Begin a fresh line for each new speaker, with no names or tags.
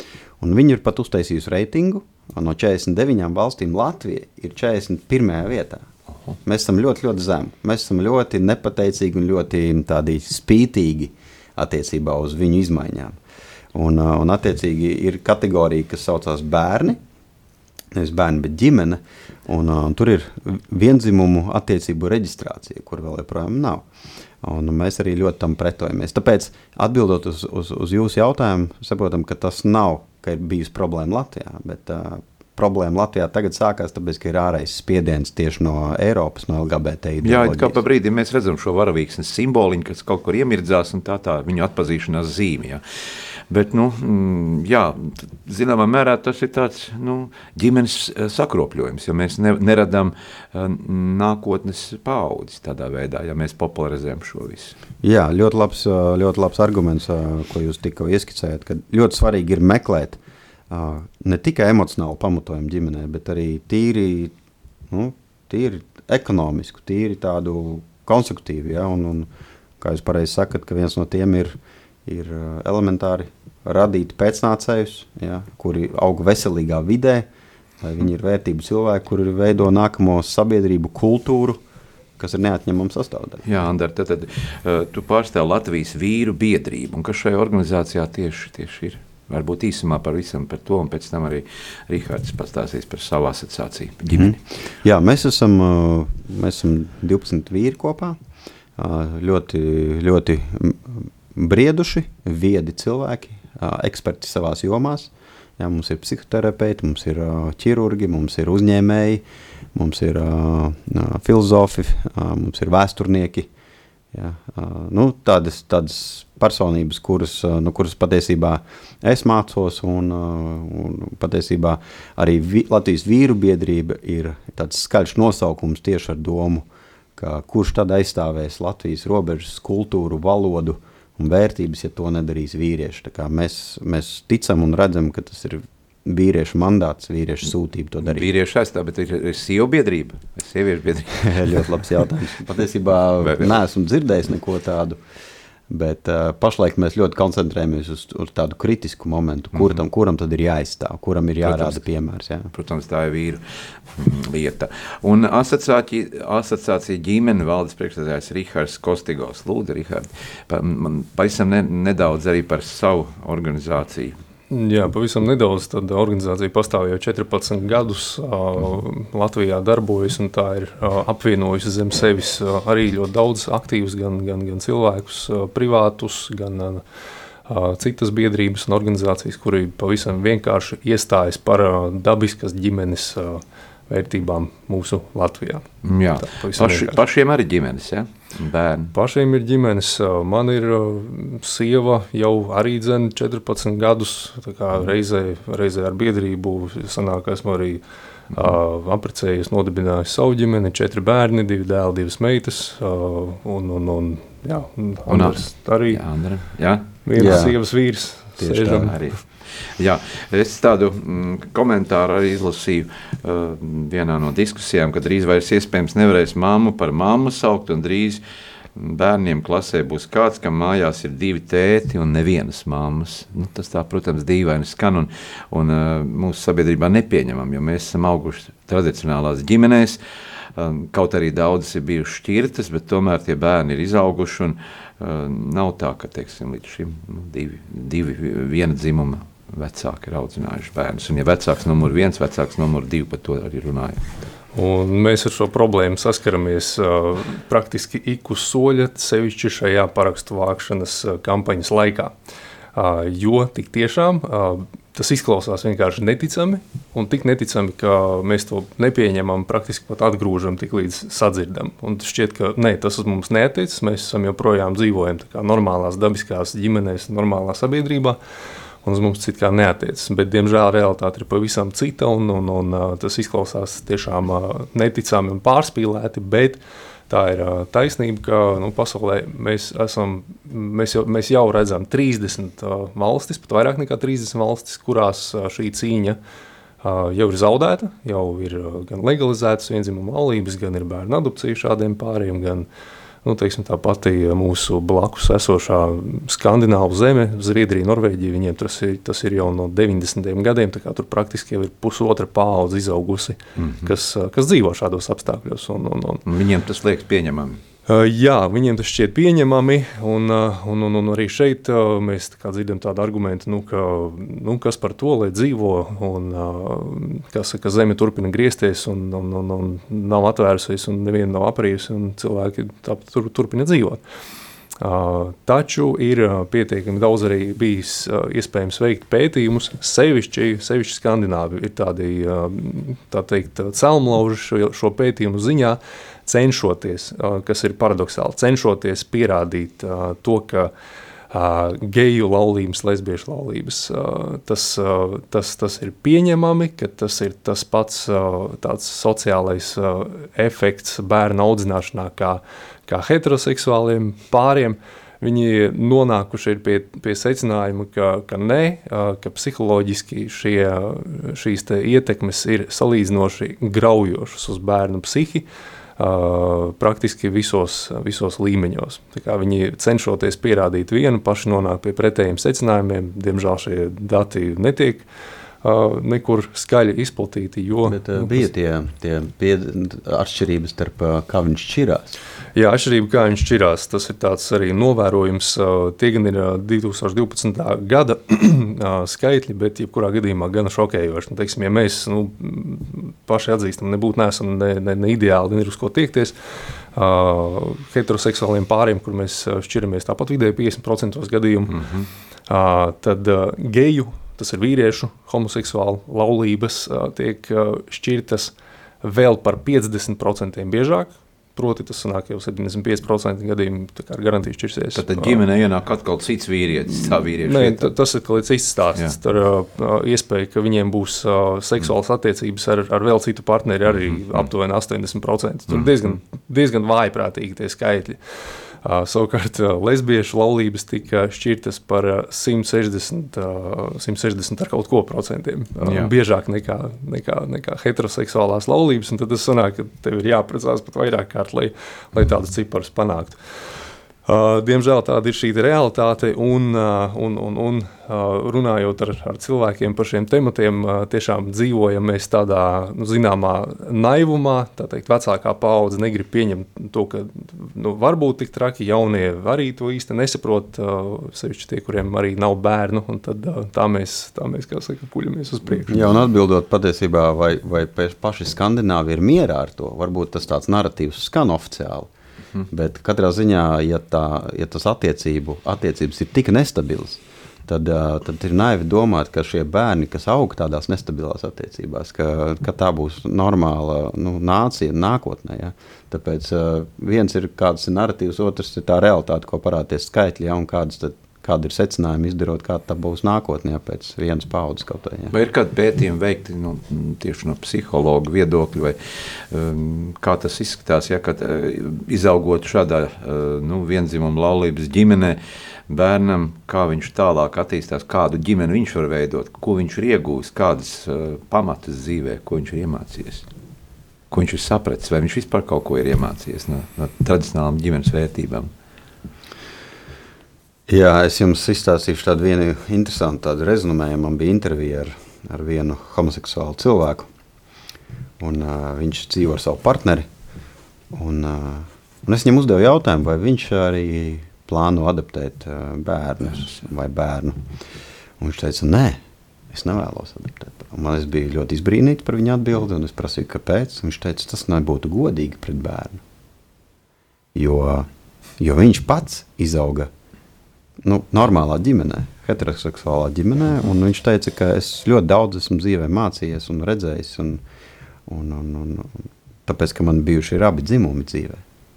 Un viņi ir pat uztaisījusi reitingu. No 49 valstīm Latvija ir 41. vietā. Mēs esam ļoti, ļoti zemi. Mēs esam ļoti nepateicīgi un ļoti spītīgi attiecībā uz viņu izmaiņām. Un, un attiecīgi ir kategorija, kas saucās bērni. Nevis bērni, bet ģimene. Un, un tur ir vienzimumu attiecību reģistrācija, kur vēl joprojām nav. Un mēs arī ļoti tam pretojamies. Tāpēc, atbildot uz, uz, uz jūsu jautājumu, saprotam, ka tas nav, ka ir bijusi problēma Latvijā. Bet, uh, problēma Latvijā tagad sākās, tāpēc, ka ir ārējais spiediens tieši no Eiropas, no LGBT.
Jā, kā pa brīdim mēs redzam šo varavīksnes simboliņu, kas kaut kur iemirdzās, un tā tā viņu atpazīšanās zīme. Ja. Bet, nu, mm, jā, zināmā mērā tas ir tāds nu, ģimenes eh, sakropļojums, jo mēs ne, neradām eh, nākotnes paudzes tādā veidā, ja mēs popularizējam šo visu.
Jā, ļoti labs, eh, ļoti labs arguments, ko jūs tikko ieskicējat, ka ļoti svarīgi ir meklēt ne tikai emocionālu pamatojumu ģimenē, bet arī tīri, nu, tīri ekonomisku, tīri tādu konstruktīvu. Ja? Un, un, kā jūs pareizi sakat, ka viens no tiem ir, ir elementāri radīt pēcnācējus, ja? kuri aug veselīgā vidē, lai viņi ir vērtību cilvēki, kuri veido nākamo sabiedrību kultūru, kas ir neatņemama sastāvdaļa.
Jā, Andar, tad, tad uh, tu pārstāv Latvijas vīru biedrību, un kas šajā organizācijā tieši, tieši ir? Varbūt īsumā par visam par to, un pēc tam arī Rīgārds pastāstīs par savu asociāciju ģimeni. Mm.
Jā, mēs esam, mēs esam 12 vīri kopā, ļoti, ļoti brieduši, viedi cilvēki, eksperti savās jomās. Jā, mums ir psihoterapeiti, mums ir ķirurgi, mums ir uzņēmēji, mums ir filozofi, mums ir vēsturnieki. Jā, nu, tādas, tādas personības, kuras, no kuras patiesībā es mācos, un, un patiesībā arī vi, Latvijas vīru biedrība ir tāds skaļš nosaukums tieši ar domu, ka kurš tad aizstāvēs Latvijas robežas, kultūru, valodu un vērtības, ja to nedarīs vīrieši. Mēs, mēs ticam un redzam, ka tas ir vīriešu mandāts, vīriešu sūtība to darīt.
Vīriešu aizstāv, bet ir, ir sievu biedrība, sieviešu biedrība.
ļoti labs jautājums. Patiesībā neesmu dzirdējis neko tādu. Bet uh, pašlaik mēs ļoti koncentrējamies uz, uz tādu kritisku momentu, kur tam, mm -hmm. kuram tad ir jāizstāv, kuram ir jārāda protams, piemērs. Jā.
Protams, tā ir vīru lieta. Un asociācija, asociācija ģimene valdes priekšstādājs Rihards Kostigos. Lūdzu, Rihard, pa, man pavisam ne, nedaudz arī par savu organizāciju
Jā, pavisam nedaudz. Tad organizācija pastāv jau 14 gadus. Latvijā darbojas un tā ir apvienojusi zem sevis arī ļoti daudz aktīvus, gan, gan, gan cilvēkus, privātus, gan citas biedrības un organizācijas, kuri pavisam vienkārši iestājas par dabiskas ģimenes vērtībām mūsu Latvijā.
Jā, tā, paši, pašiem arī ģimenes. Ja? Bērni?
Pašiem ir ģimenes. Man ir sieva jau arī dzen 14 gadus. Reizē, reizē ar biedrību sanāk, esmu arī mm. uh, apprecējies, nodibinājis savu ģimeni. Četri bērni, divi dēli, divas meitas. Uh, un, un, un, jā, un Andrs arī. Jā, Andra, jā. Viens sievas vīrs.
Tieši tā arī. Jā, es tādu mm, komentāru arī izlasīju uh, vienā no diskusijām, ka drīz vairs iespējams nevarēs māmu par māmu saukt un drīz bērniem klasē būs kāds, kam mājās ir divi tēti un nevienas mammas. Nu, tas tā, protams, dīvaini skan un, un uh, mūsu sabiedrībā nepieņemam, jo mēs esam auguši tradicionālās ģimenēs. Um, kaut arī daudzas ir bijušas šķirtas, bet tomēr tie bērni ir izauguši. Un, uh, nav tā, ka teiksim, līdz šim nu, divi, divi viena dzimuma vecāki ir audzinājuši bērnus. Un, ja vecāks numur viens, vecāks numur divi, par to arī runājam.
Un mēs ar šo problēmu saskaramies uh, praktiski ik uz soļa, sevišķi šajā parakstu vākšanas kampaņas laikā. Uh, jo tik tiešām uh, tas izklausās vienkārši neticami, un tik neticami, ka mēs to nepieņemam, praktiski pat atgrūžam, tik līdz sadzirdam. Un šķiet, ka ne, tas uz mums neatiecas, mēs joprojām dzīvojam normālās, dabiskās ģimenēs, normālā sabiedrībā. Uh, un uz mums citādi neatiecas. Bet, diemžēl, realitāte ir pavisam cita, un, un, un tas izklausās tiešām neticami un pārspīlēti. Bet tā ir taisnība, ka nu, pasaulē mēs, esam, mēs, jau, mēs jau redzam 30 valstis, pat vairāk nekā 30 valstis, kurās šī cīņa jau ir zaudēta, jau ir gan legalizētas vienzimuma laulības, gan ir bērnu adopcija šādiem pāriem. Gan, Nu, teiksim, tā pati mūsu blakus esošā skandināvu zeme, Zviedrija, Norvēģija, viņiem tas ir, tas ir jau no 90. gadiem, tā kā tur praktiski jau ir pusotra paudze izaugusi, mm -hmm. kas, kas dzīvo šādos apstākļos. Un, un, un,
viņiem tas liekas pieņemami.
Jā, viņiem tas šķiet pieņemami, un, un, un, un arī šeit mēs tā dzirdam tādu argumentu, nu, ka nu, kas par to, lai dzīvo, un kas, ka zeme turpina griezties, un, un, un, un nav atvērusies, un neviena nav aprījusi, un cilvēki tā, tur, turpina dzīvot. Taču ir pietiekami daudz arī bijis iespējams veikt pētījumus, sevišķi, sevišķi Skandināvi. Ir tādi, tā teikt, celmlauži šo, šo pētījumu ziņā, cenšoties, kas ir paradoxāli, cenšoties pierādīt to, ka geju laulības, lesbiešu laulības, tas, tas, tas ir pieņemami, ka tas ir tas pats tāds sociālais efekts bērnu audzināšanā kā, kā heteroseksuāliem pāriem, viņi nonākuši pie, pie secinājuma, ka, ka nē, ka psiholoģiski šie, šīs ietekmes ir salīdzinoši graujošas uz bērnu psihi, uh, praktiski visos, visos līmeņos. Viņi cenšoties pierādīt vienu, paši nonāk pie pretējiem secinājumiem. Diemžēl šie dati netiek uh, nekur skaļi izplatīti. Jo,
Bet, uh, bija tie, tie pie, atšķirības starp uh, kā viņš šķirās.
Jā, atšķirība, kā viņš šķirās, tas ir arī novērojums. Tie gan ir 2012. gada skaitļi, bet jebkurā gadījumā gan šokējoši. Nu, teiksim, ja mēs nu, paši atzīstam, nebūtu neesam ne, ne, ne ideāli, gan ir uz ko tiekties. Uh, heteroseksuāliem pāriem, kur mēs šķiramies tāpat vidēji 50% gadījumu, mm -hmm. uh, tad uh, geju, tas ir vīriešu homoseksuālu laulības, tiek šķirtas vēl par 50% biežāk Proti, tas sanāk jau 75% gadījumu ar garantiju šķirsies.
Tad, tad ģimenē ienāk atkal cits vīrietis, tā vīrieša.
Nē, tas ir kaut kāds cits stāsts. Tur iespēja, ka viņiem būs seksuālas attiecības ar, ar vēl citu partneri arī mm -hmm. aptuveni 80%. Tur mm -hmm. diezgan, diezgan vājprātīgi tie skaitļi. Uh, Savukārt lesbiešu laulības tika šķirtas par 160, 160 ar kaut ko procentiem. Jā. Biežāk nekā, nekā, nekā heteroseksuālās laulības. Tad tas sanāk, ka tev ir jāprecās pat vairāk kārt, lai, lai tādus ciparus panāktu. Uh, diemžēl tāda ir šī realitāte, un, uh, un, un, un uh, runājot ar, ar cilvēkiem par šiem tematiem, tiešām dzīvojam mēs tādā nu, zināmā naivumā. Tā teikt, vecākā paudze negrib pieņemt to, ka nu, var būt tik traki, jaunie arī to īsti nesaprot, sevišķi tie, kuriem arī nav bērnu, un tad tā mēs, tā mēs kā saka, puļamies uz priekšu.
Jā, un atbildot patiesībā, vai, vai paši skandināvi ir mierā ar to, varbūt tas tāds narratīvs skan oficiāli. Mm. Bet katrā ziņā, ja, tā, ja tas attiecību, attiecības ir tik nestabilas, tad, tad ir naivi domāt, ka šie bērni, kas aug tādās nestabilās attiecībās, ka, ka tā būs normāla nu, nācija nākotnē. Ja? Tāpēc viens ir kāds ir narratīvs, otrs ir tā realitāte, ko parādīs skaitļi, ja? un kādas tad kāda ir secinājuma izdarot, kāda būs nākotnē pēc vienas paudzes kaut
kā. Vai ir kādi pētījumi veikti nu, tieši no psihologa viedokļa, vai um, kā tas izskatās, ja kad uh, izaugot šādā uh, nu, vienzimuma laulības ģimenē, bērnam, kā viņš tālāk attīstās, kādu ģimeni viņš var veidot, ko viņš ir iegūmis, kādas uh, pamatas dzīvē, ko viņš ir iemācījies. Ko viņš ir sapratis, vai viņš vispār kaut ko ir iemācījies no, no tradicionālām ģimenes vērtībām?
Jā, es jums izstāstīšu tādu vienu interesantu tādu rezumējumu. Man bija intervija ar, ar vienu homoseksuālu cilvēku, un uh, viņš dzīvo ar savu partneri. Un, uh, un es viņam uzdevu jautājumu, vai viņš arī plāno adaptēt uh, bērnus vai bērnu. Un viņš teica, nē, es nevēlos adaptēt. Man bija ļoti izbrīnīts par viņa atbildi, un es prasīju, kāpēc. Viņš teica, tas nebūtu godīgi pret bērnu. Jo, jo viņš pats izauga nu, normālā ģimenē, heteroseksuālā ģimenē. Viņš teica, ka es ļoti daudz esmu dzīvē mācījies un redzējis. Un, un, un, un, tāpēc, ka man bijuši abi dzimumi dzīvē.